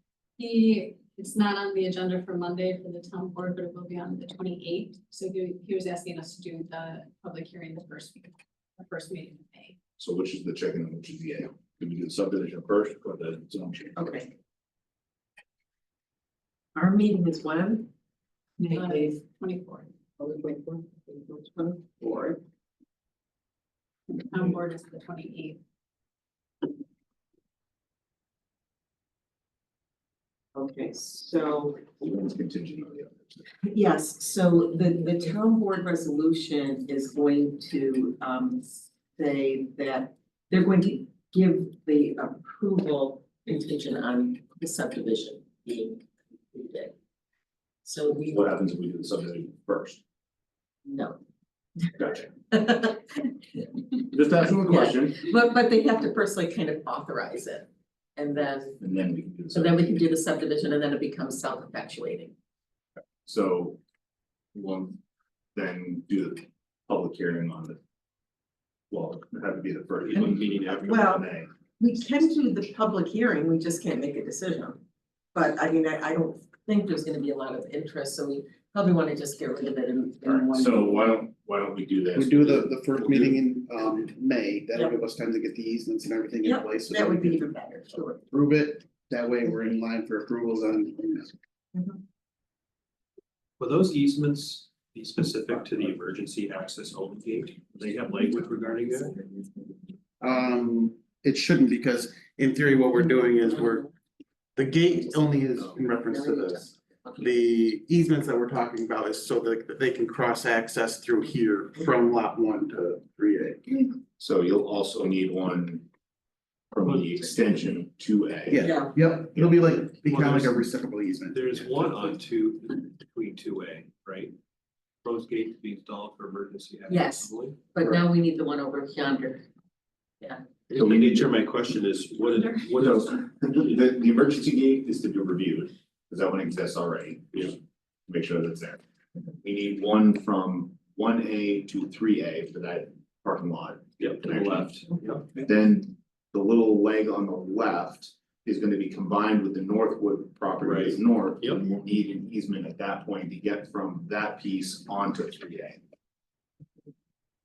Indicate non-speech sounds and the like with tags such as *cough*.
He, it's not on the agenda for Monday for the town board, but it will be on the twenty eighth. So he, he was asking us to do the public hearing the first week, the first meeting in May. So which is the chicken and which is the egg? Can we do the subdivision first or the zone change? okay. Our meeting is when? Twenty fourth, Twenty-four. town board is the twenty eighth. Okay, so. The one's contingent on the other. Yes, so the, the town board resolution is going to, um, say that they're going to give the approval contingent on the subdivision being completed. So we, What happens if we do the subdivision first? no. Gotcha. But, Just asking the question *laughs* but they have to personally kind of authorize it. And then, and then we can do the. so then we subdivision. can do the subdivision and then it becomes self-effectuating. So. One, then do the public hearing on the. Well, that would be the first, one meeting after Well- one May. We can do the public hearing, we just can't make a decision. But I mean, I, I don't think there's gonna be a lot of interest, so we probably wanna just get rid of it in, in one. So why don't, why don't we do this? we do the, the We'll first do- meeting in, um, May, that'll give us time to get the easements and everything in Yep, place. so That we would be can even better, sure. Approve it, that way we're in line for approvals on, Will those easements be specific to the emergency access only gate? Do They have language regarding that? um, it shouldn't, because in theory, what we're doing is we're, the gate only is in reference to this. The easements that we're talking about is so that that they can cross access through here from lot one to three A. Mm. So you'll also need one. From the extension to A. Yeah. Yeah, Yep, it'll be like, become like a reciprocal easement. There's one on two, between two A, right? Rose gate to be installed for emergency Yes. access only? but now we need the one over yonder. So we The need nature of my question is, what is, what Well, is, the, the- the emergency gate is to be reviewed, because that one exists already. Yeah. Make sure that's there. We need one from one A to three A for that parking lot. yep, to the left, yep. Then the little leg on the left is gonna be combined with the Northwood property is north. Yep. And we'll need an easement at that point to get from that piece onto three A.